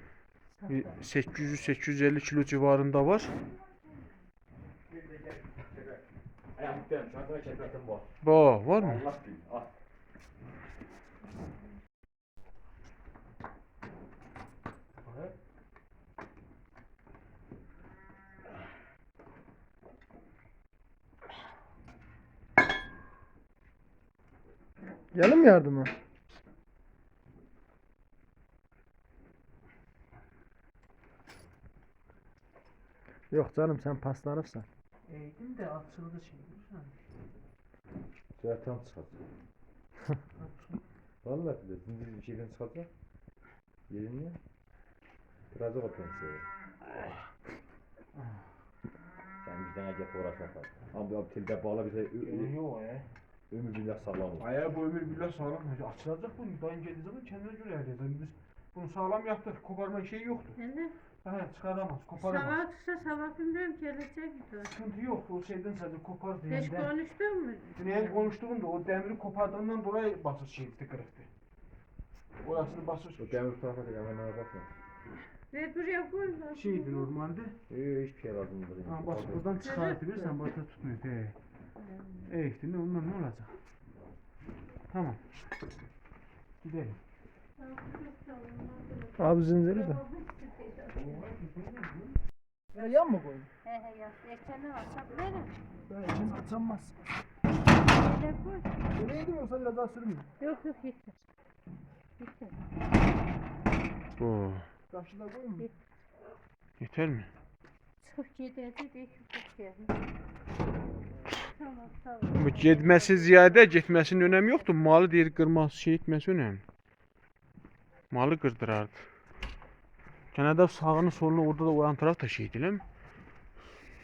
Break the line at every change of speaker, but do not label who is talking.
bir 800-850 kilo civarında var.
Ayağım çekmetim var.
Ba var mı?
Allah bilir. Al.
Gelin mi yardıma? Yok canım sen paslanırsın.
Eğdim de açıldı şey.
Zaten çıkacak. Vallahi bile zincir bir şeyden çıkacak. Yerini kıracak o penseyi. Sen bizden acayip uğraşmak lazım. Abi abi tilde bağla bize
Yok ya.
Ömür billah sağlam olur.
Ayağı bu ömür billah sağlam. Açılacak bu. Dayım geldiği zaman kendine göre ayarlayacak. Yani biz bunu sağlam yaptık. Koparma şeyi yoktu.
Ne?
He çıkaramaz. Koparamaz.
Sabah tutsa sabah bilmiyorum gelecek mi?
Sıkıntı yok. O şeyden sadece kopar diye.
Hiç konuştun mu?
Dünyayı konuştuğumda o demiri kopardığından dolayı basış şey kırıktı. Orasını basış
O demir tarafa da hemen bakma.
Ve buraya koy. lan.
şeydi normalde.
Yok hiçbir şey lazım değil.
Ha bas buradan çıkartabilirsen bata tutmuyor. He. E işte ne ondan ne olacak? Tamam. Gidelim.
Abi zinciri de. Ya yan mı koyun?
He he ya. Ekranı açsam verin.
Ben için açamaz.
Öyle koy.
Nereye gidiyorsa biraz daha sürmüyor.
Yok yok yeter. Yeter.
Bu
Karşıda koyun mu?
yeter mi?
Çok yeterli değil çok geldi. Tamam tamam.
Bu gitmesi ziyade gitmesinin önemi yoktu. Malı değil kırması şey etmesi önemli. Malı kırdırardı. Kenarda sağını solunu orada da o yan taraf da şey değil mi?